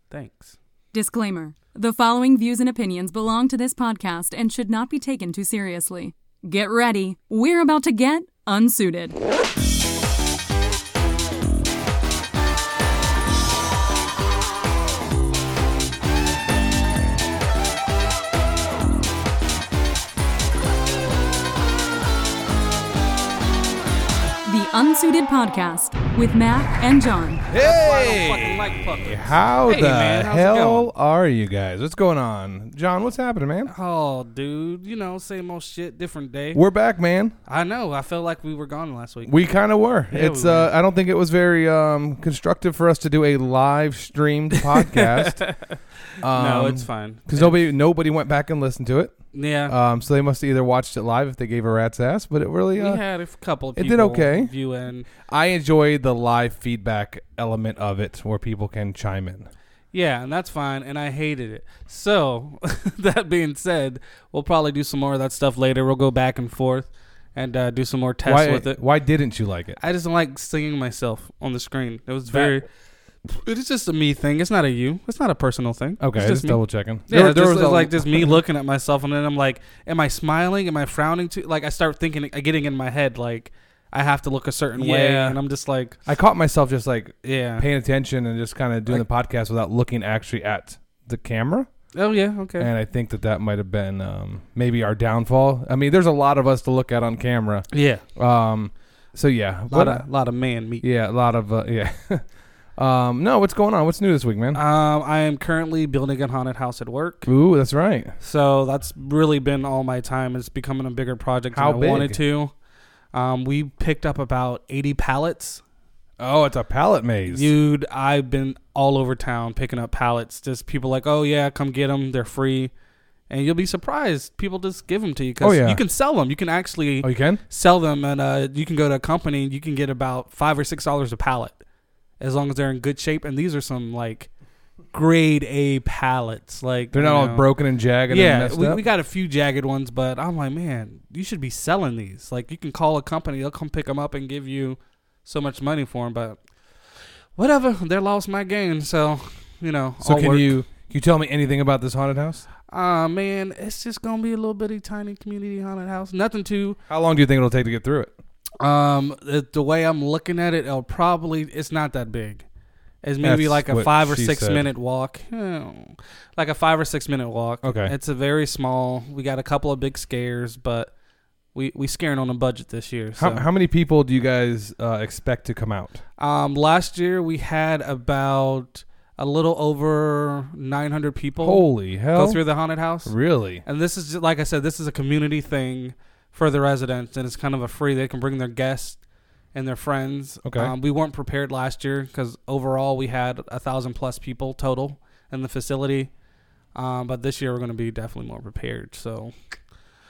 Thanks. Disclaimer The following views and opinions belong to this podcast and should not be taken too seriously. Get ready. We're about to get unsuited. The Unsuited Podcast with Matt and John. Hey, like puppets. how Hey, the man, how's it hell going? are you guys? What's going on, John? What's happening, man? Oh, dude, you know, same old shit, different day. We're back, man. I know. I felt like we were gone last week. We kind of were. it's. we Uh, I don't think it was very um, constructive for us to do a live streamed podcast. no, Um, it's fine. Because nobody nobody went back and listened to it, Yeah, um, so they must have either watched it live if they gave a rat's ass. But it really, uh, we had a f- couple. Of it did people okay. Viewing. I enjoyed the live feedback element of it, where people can chime in. Yeah, and that's fine. And I hated it. So that being said, we'll probably do some more of that stuff later. We'll go back and forth and uh, do some more tests Why? with it. Why didn't you like it? I just don't like seeing myself on the screen. It was very. It is just a me thing. It's not a you. It's not a personal thing. Okay, it's just, just me. double checking. Yeah, there, was a- like just me looking at myself, and then I'm like, "Am I smiling? Am I frowning too?" Like I start thinking, uh, getting in my head, like I have to look a certain way, Yeah. and I'm just like, I caught myself just like "Yeah, paying attention and just kind of doing the podcast without looking actually at the camera. oh yeah, okay." And I think that that might have been um, maybe our downfall. I mean, there's a lot of us to look at on camera. yeah, Um, so yeah, a lot but, of lot of man meat. yeah, a lot of uh, yeah. um, no, what's going on? What's new this week, man? Um, I am currently building a haunted house at work, Ooh, that's right. so that's really been all my time. It's becoming a bigger project How than I big? wanted to. Um, we picked up about 80 pallets Oh, it's a pallet maze. Dude, I've been all over town picking up pallets. Just people like, oh yeah, come get them. They're free, and you'll be surprised. People just give them to you because Oh, yeah. you can sell them. You can actually oh, you can. sell them, and uh, you can go to a company. and You can get about five or six dollars a pallet, as long as they're in good shape. And these are some like grade A pallets. Like They're not you all know. broken and jagged and Yeah, messed we, up. we got a few jagged ones, but I'm like, man, you should be selling these. Like, you can call a company, they'll come pick them up and give you so much money for them, but whatever, they lost my gain, so, you know. so I'll can work. you can you tell me anything about this haunted house? Uh, man, it's just going to be a little bitty tiny community haunted house. Nothing too. How long do you think it'll take to get through it? Um, the, the way I'm looking at it, it'll probably, it's not that big. It's maybe That's like a what five or she six said. minute walk. Oh, Like a five or six minute walk. Okay. It's a very small. We got a couple of big scares, but we we scaring on a budget this year. So. How, how many people do you guys uh, expect to come out? um, last year we had about a little over 900 people Holy hell! go through the haunted house, Really? and this is ju- like I said, this is a community thing for the residents, and it's kind of a free. They can bring their guests and their friends. Okay. Um, we weren't prepared last year because overall we had a thousand plus people total in the facility. Um, but this year we're going to be definitely more prepared. So,